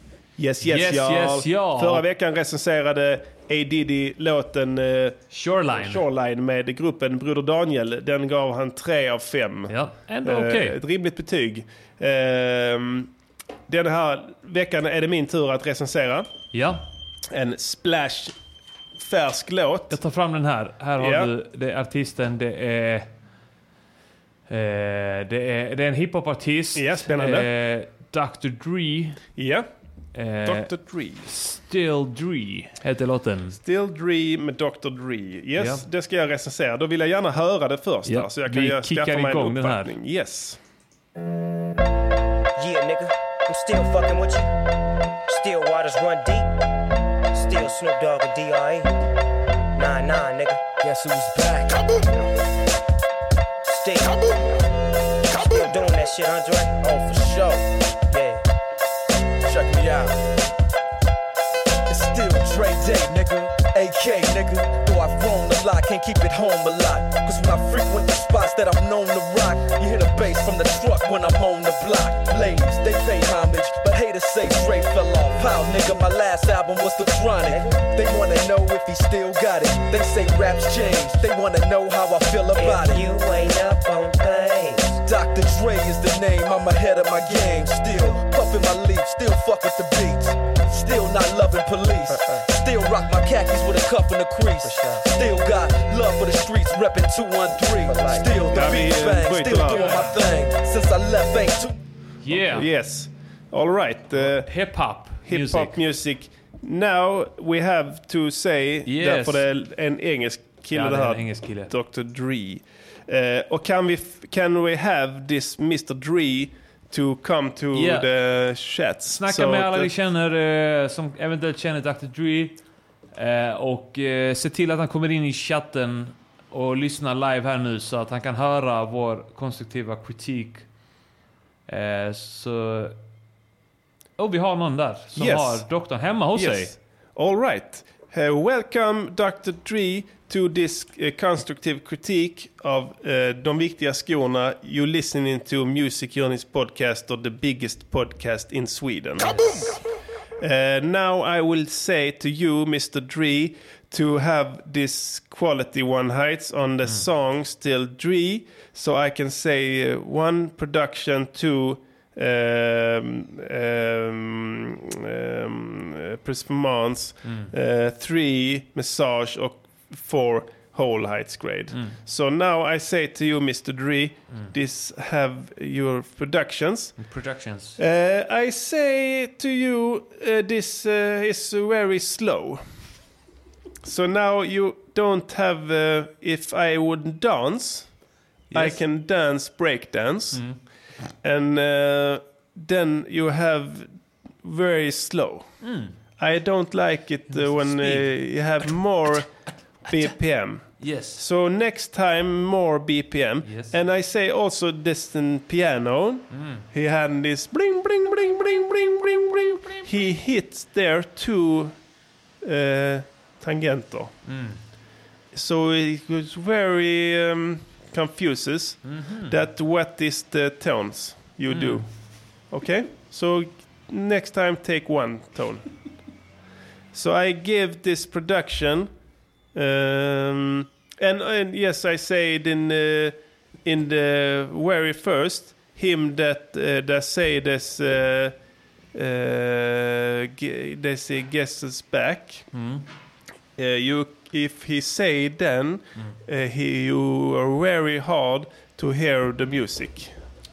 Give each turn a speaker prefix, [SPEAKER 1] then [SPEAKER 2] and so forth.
[SPEAKER 1] Yes, yes,
[SPEAKER 2] Yes,
[SPEAKER 1] y'all.
[SPEAKER 2] yes, y'all.
[SPEAKER 1] Förra veckan recenserade A. Diddy låten eh,
[SPEAKER 3] Shoreline.
[SPEAKER 1] Shoreline med gruppen Broder Daniel. Den gav han tre av fem.
[SPEAKER 3] Ja, ändå
[SPEAKER 1] Eh,
[SPEAKER 3] okej.
[SPEAKER 1] Ett rimligt betyg. Ehm, den här veckan är det min tur att recensera.
[SPEAKER 3] Ja.
[SPEAKER 1] En splash färsk låt.
[SPEAKER 3] Jag tar fram den här. Här har
[SPEAKER 1] Ja.
[SPEAKER 3] du det är artisten. Det är, eh, det är, det är en hiphopartist. Ja,
[SPEAKER 1] spännande.
[SPEAKER 3] Eh, Dr. Dre.
[SPEAKER 1] Ja.
[SPEAKER 3] Eh,
[SPEAKER 1] Dr. Dre.
[SPEAKER 3] Still Dre heter låten.
[SPEAKER 1] Still Dre med Dr. Dre. Yes,
[SPEAKER 3] Ja.
[SPEAKER 1] det ska jag recensera. Då vill jag gärna höra det först.
[SPEAKER 3] Ja,
[SPEAKER 1] här, Så jag kan
[SPEAKER 3] vi
[SPEAKER 1] göra-
[SPEAKER 3] kickar
[SPEAKER 1] skaffa mig en
[SPEAKER 3] igång den här.
[SPEAKER 1] uppfattning. Yes.
[SPEAKER 4] Yeah, nigga, I'm still fucking with you. Still waters run deep. Still Snoop Dogg and D.R.E. Nah, nah, nigga. Guess who's back? Still. Still doing that shit, Andre? Oh, for sure. Yeah. Check me out.
[SPEAKER 5] It's still Dre Day, nigga. AK, nigga. Though I've grown a lot, can't keep it home a lot. Cause when I frequent the spots that I'm known to rock, you hear the bass from the truck when I'm on the block. Ladies, they pay homage, but haters say Dre fell off. Pow, nigga, my last album was The Chronic. They wanna know if he still got it. They say raps change, they wanna know how I feel about it. You ain't up on things. Dr. Dre is the name, I'm ahead of my game. Still puffin' my leaf, still fuck with the beats. Still not loving police. Still rock my khakis with a cuff and a crease. Still got love for the streets, reppin' 213. Still the
[SPEAKER 1] Now we
[SPEAKER 5] big
[SPEAKER 1] in
[SPEAKER 5] bang,
[SPEAKER 1] Great
[SPEAKER 5] still
[SPEAKER 1] Love.
[SPEAKER 5] doing my thing. Since I left, ain't too
[SPEAKER 3] Yeah.
[SPEAKER 1] Yes. All right. Uh,
[SPEAKER 3] hip hop.
[SPEAKER 1] Hip hop music. Now we have to say,
[SPEAKER 3] Yes.
[SPEAKER 1] därför det är en engelsk kille
[SPEAKER 3] Ja,
[SPEAKER 1] det
[SPEAKER 3] det är
[SPEAKER 1] här.
[SPEAKER 3] en engelsk kille.
[SPEAKER 1] Dr. Dre. Eh, och kan vi, f- can we have this Mr. Dre to come to
[SPEAKER 3] Yeah.
[SPEAKER 1] the chats?
[SPEAKER 3] Snacka
[SPEAKER 1] So
[SPEAKER 3] med alla
[SPEAKER 1] that-
[SPEAKER 3] ni känner eh, som eventuellt känner Dr. Dre. Eh, och eh, se till att han kommer in i chatten och lyssnar live här nu så att han kan höra vår konstruktiva kritik. Eh, så... Oh, vi har någon där som
[SPEAKER 1] Yes.
[SPEAKER 3] har doktorn hemma hos sig.
[SPEAKER 1] All right. Uh, welcome Dr. Dre to this uh, constructive critique of uh, de viktiga skorna. You listening to Music Journeys podcast or the biggest podcast in Sweden. Uh, now I will say to you, Mr. Dre, to have this quality one heights on the song Still Dre, so I can say uh, one production, two um, um, um, uh, performance, uh, three massage, or four whole heights grade.
[SPEAKER 3] Mm.
[SPEAKER 1] So now I say to you, Mr. Dre, this have your productions.
[SPEAKER 3] Productions.
[SPEAKER 1] Uh, I say to you, uh, this uh, is very slow. So now you don't have. Uh, if I would dance, I
[SPEAKER 3] Yes. Mm.
[SPEAKER 1] can dance breakdance, and uh, then you have very slow.
[SPEAKER 3] Mm.
[SPEAKER 1] I don't like it uh, when uh, you have more BPM.
[SPEAKER 3] Yes.
[SPEAKER 1] So next time more BPM.
[SPEAKER 3] Yes.
[SPEAKER 1] And I say also distant piano.
[SPEAKER 3] Mm.
[SPEAKER 1] He had this bling bling bling bling bling bling bling. He hits there two uh, tangenter.
[SPEAKER 3] Mm.
[SPEAKER 1] So it was very um, confuses
[SPEAKER 3] Mhm.
[SPEAKER 1] that what is the tones you do.
[SPEAKER 3] Mm.
[SPEAKER 1] Okay? So next time take one tone. so I give this production um, and, and yes I said in uh, in the very first him that uh, that say this uh, uh, g- they say guesses back. Uh, you, if he say then, uh, he, you are very hard to hear the music.